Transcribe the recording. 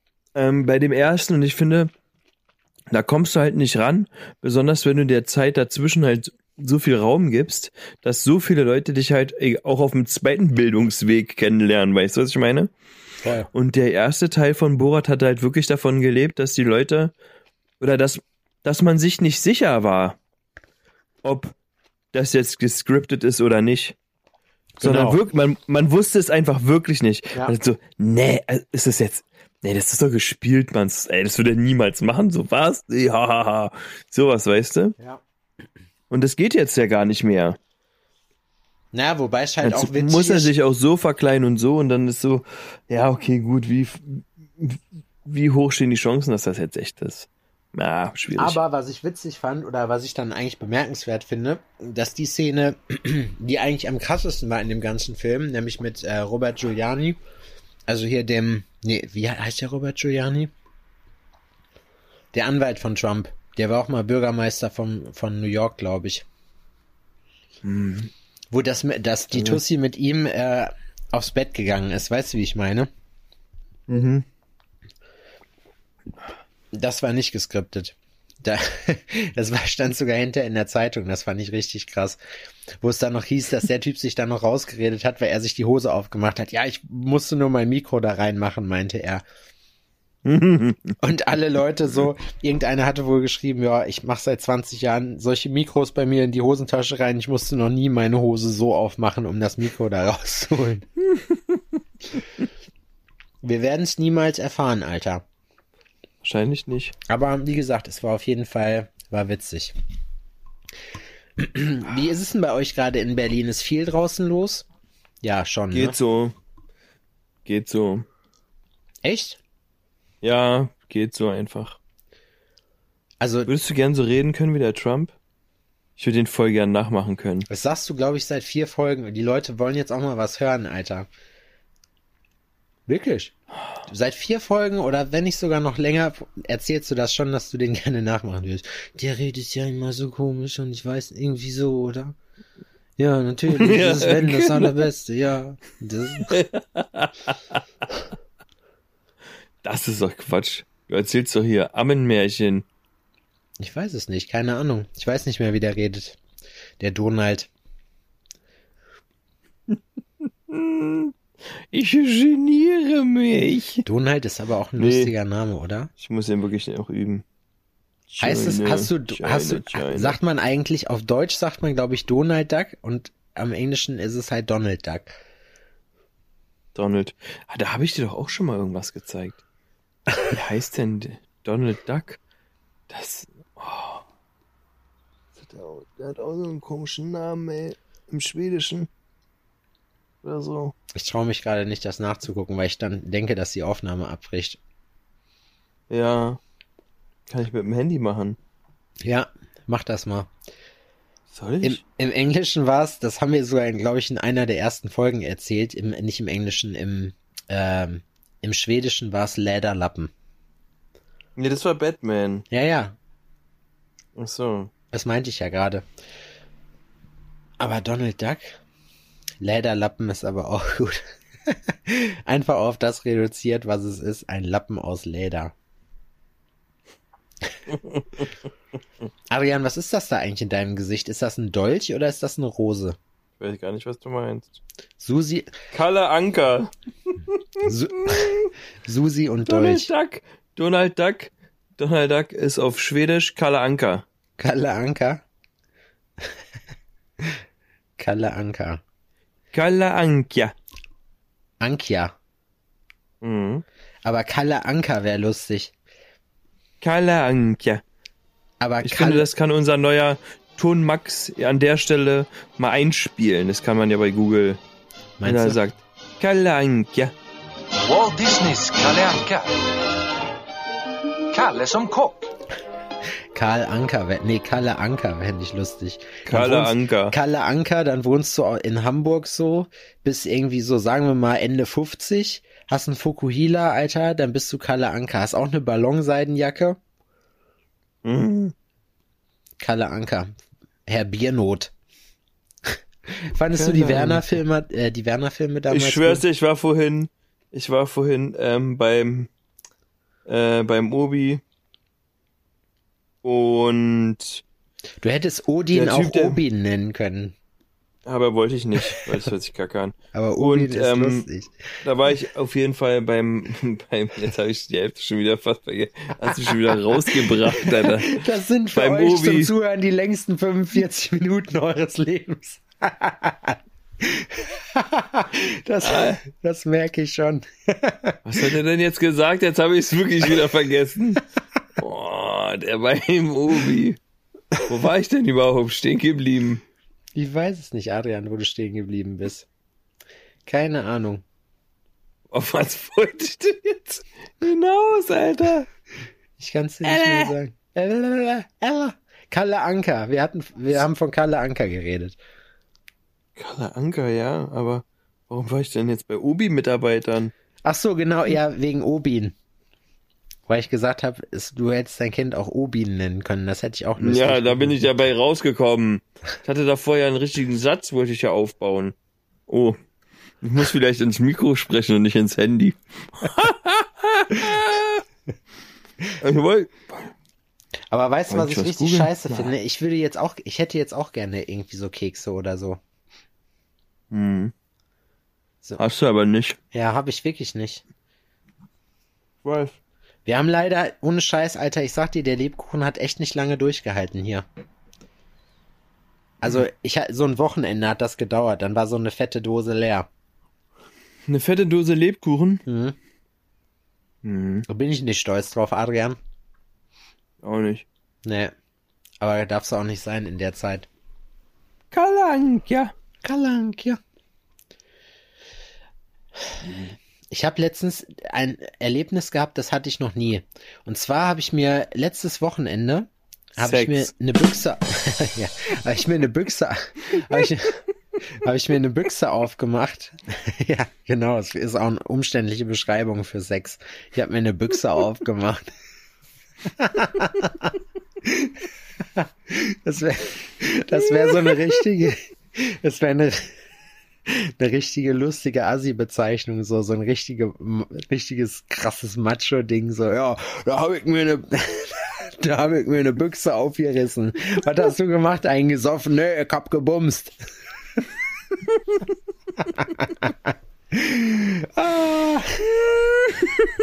ähm, bei dem ersten, und ich finde, da kommst du halt nicht ran, besonders wenn du der Zeit dazwischen halt so viel Raum gibst, dass so viele Leute dich halt äh, auch auf dem zweiten Bildungsweg kennenlernen, weißt du, was ich meine? Voll. Und der erste Teil von Borat hat halt wirklich davon gelebt, dass die Leute oder dass, dass man sich nicht sicher war, ob das jetzt gescriptet ist oder nicht. Sondern Genau. wirklich, man, man wusste es einfach wirklich nicht. Ja. Also so, nee, äh, ist das jetzt, nee, das ist doch gespielt, man. Ey, das würde er niemals machen. So was? Ja, ha, ha. Sowas, weißt du? Ja. Und das geht jetzt ja gar nicht mehr. Na, wobei es halt Jetzt auch witzig muss er sich auch so verkleiden und so und dann ist so, ja, okay, gut, wie, wie hoch stehen die Chancen, dass das jetzt echt ist? Ja, schwierig. Aber was ich witzig fand oder was ich dann eigentlich bemerkenswert finde, dass die Szene, die eigentlich am krassesten war in dem ganzen Film, nämlich mit äh, Robert Giuliani, also hier dem, nee, wie heißt der Robert Giuliani? Der Anwalt von Trump. Der war auch mal Bürgermeister von, von New York, glaube ich. Wo das, mit- dass die Tussi mit ihm äh, aufs Bett gegangen ist. Weißt du, wie ich meine? mhm. Das war nicht geskriptet. Da, das war, stand sogar hinter in der Zeitung, das fand ich richtig krass. Wo es dann noch hieß, dass der Typ sich dann noch rausgeredet hat, weil er sich die Hose aufgemacht hat. Ja, ich musste nur mein Mikro da reinmachen, meinte er. Und alle Leute so, irgendeiner hatte wohl geschrieben, ja, ich mache seit 20 Jahren solche Mikros bei mir in die Hosentasche rein. Ich musste noch nie meine Hose so aufmachen, um das Mikro da rauszuholen. Wir werden es niemals erfahren, Alter. Wahrscheinlich nicht. Aber wie gesagt, es war auf jeden Fall, war witzig. Wie ist es denn bei euch gerade in Berlin? Ist viel draußen los? Ja, schon. Geht ne? so. Geht so. Echt? Ja, geht so einfach. Also, Würdest du gern so reden können wie der Trump? Ich würde den voll gern nachmachen können. das sagst du, glaube ich, seit vier Folgen. Die Leute wollen jetzt auch mal was hören, Alter. Wirklich? Seit vier Folgen oder wenn nicht sogar noch länger erzählst du das schon, dass du den gerne nachmachen willst. Der redet ja immer so komisch und ich weiß irgendwie so, oder? Ja, natürlich. Ja, das ist Sven das genau. Allerbeste, ja. Das, Das ist doch Quatsch. Du erzählst doch hier Ammenmärchen. ich weiß es nicht, keine Ahnung. Ich weiß nicht mehr, wie der redet. Der Donald. Ich geniere mich. Donald ist aber auch ein Nee. lustiger Name, oder? Ich muss den wirklich noch üben. Heißt es, China, hast du, China, hast du, China. sagt man eigentlich, auf Deutsch sagt man, glaube ich, Donald Duck und am Englischen ist es halt Donald Duck. Donald. Ah, da habe ich dir doch auch schon mal irgendwas gezeigt. Wie heißt denn Donald Duck? Das. Oh. Das hat auch- Der hat auch so einen komischen Namen, ey. Im Schwedischen. Oder so. Ich traue mich gerade nicht, das nachzugucken, weil ich dann denke, dass die Aufnahme abbricht. Ja. Kann ich mit dem Handy machen. Ja, mach das mal. Soll Im, ich? im Englischen war es, das haben wir sogar, glaube ich, in einer der ersten Folgen erzählt, im, nicht im Englischen, im, ähm, im Schwedischen war es Lederlappen. Nee, das war Batman. Ja, ja, Ach so. das meinte ich ja gerade. Aber Donald Duck? Lederlappen ist aber auch gut. Einfach auf das reduziert, was es ist, ein Lappen aus Leder. Adrian, was ist das da eigentlich in deinem Gesicht? Ist das ein Dolch oder ist das eine Rose? Ich weiß gar nicht, was du meinst. Susi, Kalle Anker. Su Susi und Donald Dolch. Duck. Donald Duck. Donald Duck ist auf Schwedisch Kalle Anker. Kalle Anker. Kalle Anker. Kalle Ankia. Ankia. Mhm. Aber Kalle Anker wäre lustig. Kalle Ankia. Aber Ich Kalle, finde, das kann unser neuer Ton Max an der Stelle mal einspielen. Das kann man ja bei Google. Wenn meinst er du? sagt, Kalle Ankia. Walt Disneys Kalle Anka. Kalle som kock. Karl Anker, nee, Kalle Anker wäre nicht lustig. Dann Kalle wohnst- Anker. Kalle Anker, dann wohnst du in Hamburg so, bis irgendwie so, sagen wir mal, Ende 50, hast einen Fukuhila, Alter, dann bist du Kalle Anker. Hast auch eine Ballonseidenjacke. Mhm. Kalle Anker. Herr Biernot. Fandest du die Werner-Filme, äh, die Werner-Filme damals? Ich schwör's dir, ich war vorhin, ich war vorhin ähm, beim äh, beim Obi und Du hättest Odin Typ, auch Obin nennen können. Aber wollte ich nicht, weil das hört sich kacke an. Aber Odin Und, ist ähm, lustig. Da war ich auf jeden Fall beim, beim jetzt habe ich die Hälfte schon wieder fast vergessen. Hast du schon wieder rausgebracht, Alter. Das sind für beim euch zum Obi. Zuhören die längsten 45 Minuten eures Lebens. das, Ah. das merke ich schon. Was hat er denn jetzt gesagt? Jetzt habe ich es wirklich wieder vergessen. Boah, der beim Obi. Wo war ich denn überhaupt stehen geblieben? Ich weiß es nicht, Adrian, wo du stehen geblieben bist. Keine Ahnung. Auf was wollte ich denn jetzt hinaus, Alter? Ich kann es dir nicht mehr sagen. Äh, äh, Kalle Anker. Wir hatten, wir haben von Kalle Anker geredet. Kalle Anker, ja, aber warum war ich denn jetzt bei Obi-Mitarbeitern? Ach so, genau, ja, wegen Obin. Weil ich gesagt habe, du hättest dein Kind auch Obin nennen können. Das hätte ich auch lustig Ja, da bin ich dabei rausgekommen. Ich hatte da vorher einen richtigen Satz, wollte ich ja aufbauen. Oh, ich muss vielleicht ins Mikro sprechen und nicht ins Handy. ich Aber weißt du, was ich ich was richtig googeln? scheiße finde? Ich würde jetzt auch, ich hätte jetzt auch gerne irgendwie so Kekse oder so. hm. So. Hast du aber nicht. Ja, habe ich wirklich nicht. Was? Wir haben leider, ohne Scheiß, Alter, ich sag dir, der Lebkuchen hat echt nicht lange durchgehalten hier. Also, ich so ein Wochenende hat das gedauert, dann war so eine fette Dose leer. Eine fette Dose Lebkuchen? Mhm. Mhm. Da bin ich nicht stolz drauf, Adrian. Auch nicht. Nee. Aber darfst du auch nicht sein in der Zeit. Kalank, ja. Kalank, ja. Ich habe letztens ein Erlebnis gehabt, das hatte ich noch nie. Und zwar habe ich mir letztes Wochenende habe ich mir eine Büchse, ja, habe ich mir eine Büchse, habe ich, habe ich mir eine Büchse aufgemacht. ja, genau, es ist auch eine umständliche Beschreibung für Sex. Ich habe mir eine Büchse aufgemacht. das wäre, das wäre so eine richtige, das wäre eine, eine richtige lustige Assi-Bezeichnung, so, so ein richtige, richtiges krasses Macho-Ding, so, ja, da habe ich mir eine, da habe ich mir eine Büchse aufgerissen. Was hast du gemacht? Eingesoffen? Nö, ich hab gebumst. ah.